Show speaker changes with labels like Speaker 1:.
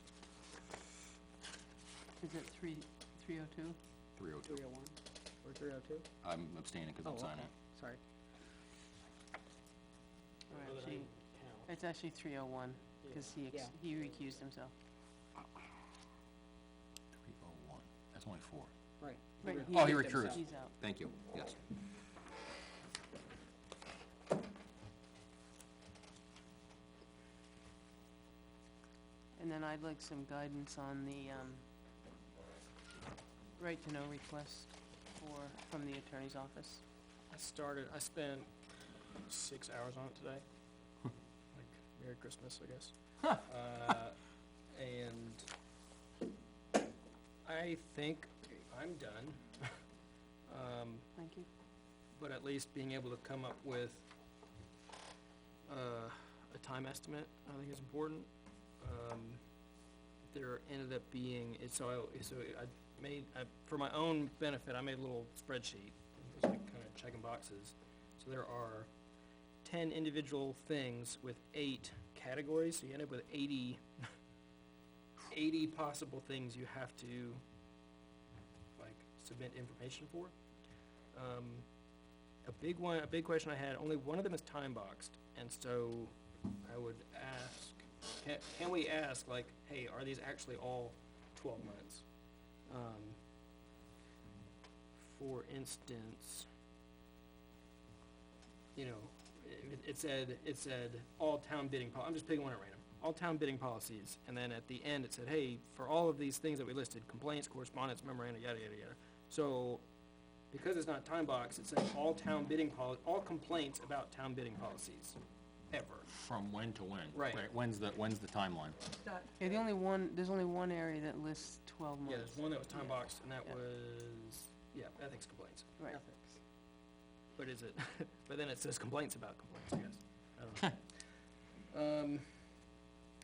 Speaker 1: Is it three, three oh two?
Speaker 2: Three oh two.
Speaker 3: Three oh one or three oh two?
Speaker 2: I'm abstaining because
Speaker 3: Oh,
Speaker 2: I'm
Speaker 3: okay,
Speaker 2: signing.
Speaker 3: sorry.
Speaker 1: Or
Speaker 4: Well, then I
Speaker 1: actually,
Speaker 4: count.
Speaker 1: it's actually three oh one, because he, ex-
Speaker 3: Yeah.
Speaker 1: he recused himself.
Speaker 2: Three oh one, that's only four.
Speaker 3: Right.
Speaker 1: Right.
Speaker 2: Oh, he
Speaker 3: recused
Speaker 2: recruited.
Speaker 3: himself.
Speaker 1: He's out.
Speaker 2: Thank you, yes.
Speaker 1: And then I'd like some guidance on the, um, right-to-know request for, from the attorney's office.
Speaker 4: I started, I spent six hours on it today. Like, Merry Christmas, I guess. Uh, And I think I'm done. Um,
Speaker 1: Thank you.
Speaker 4: but at least being able to come up with uh, a time estimate, I think is important. Um, There ended up being, it- so I, so I made, I- for my own benefit, I made a little spreadsheet, just like kind of checking boxes. So there are ten individual things with eight categories, so you end up with eighty, eighty possible things you have to, like, submit information for. Um, a big one, a big question I had, only one of them is time boxed, and so I would ask, can, can we ask, like, hey, are these actually all twelve months? Um, for instance, you know, it, it said, it said, all town bidding pol, I'm just picking one at random, all town bidding policies, and then at the end, it said, hey, for all of these things that we listed, complaints, correspondence, memoranda, yada, yada, yada. So, because it's not time box, it says all town bidding poli, all complaints about town bidding policies, ever.
Speaker 2: From when to when?
Speaker 4: Right.
Speaker 2: When's the, when's the timeline?
Speaker 1: Yeah, the only one, there's only one area that lists twelve months.
Speaker 4: Yeah, there's one that was time boxed, and that
Speaker 1: Yeah.
Speaker 4: was, yeah, ethics complaints,
Speaker 1: Right.
Speaker 3: Ethics.
Speaker 4: but is it, but then it says complaints about complaints, I guess, I don't know. Um,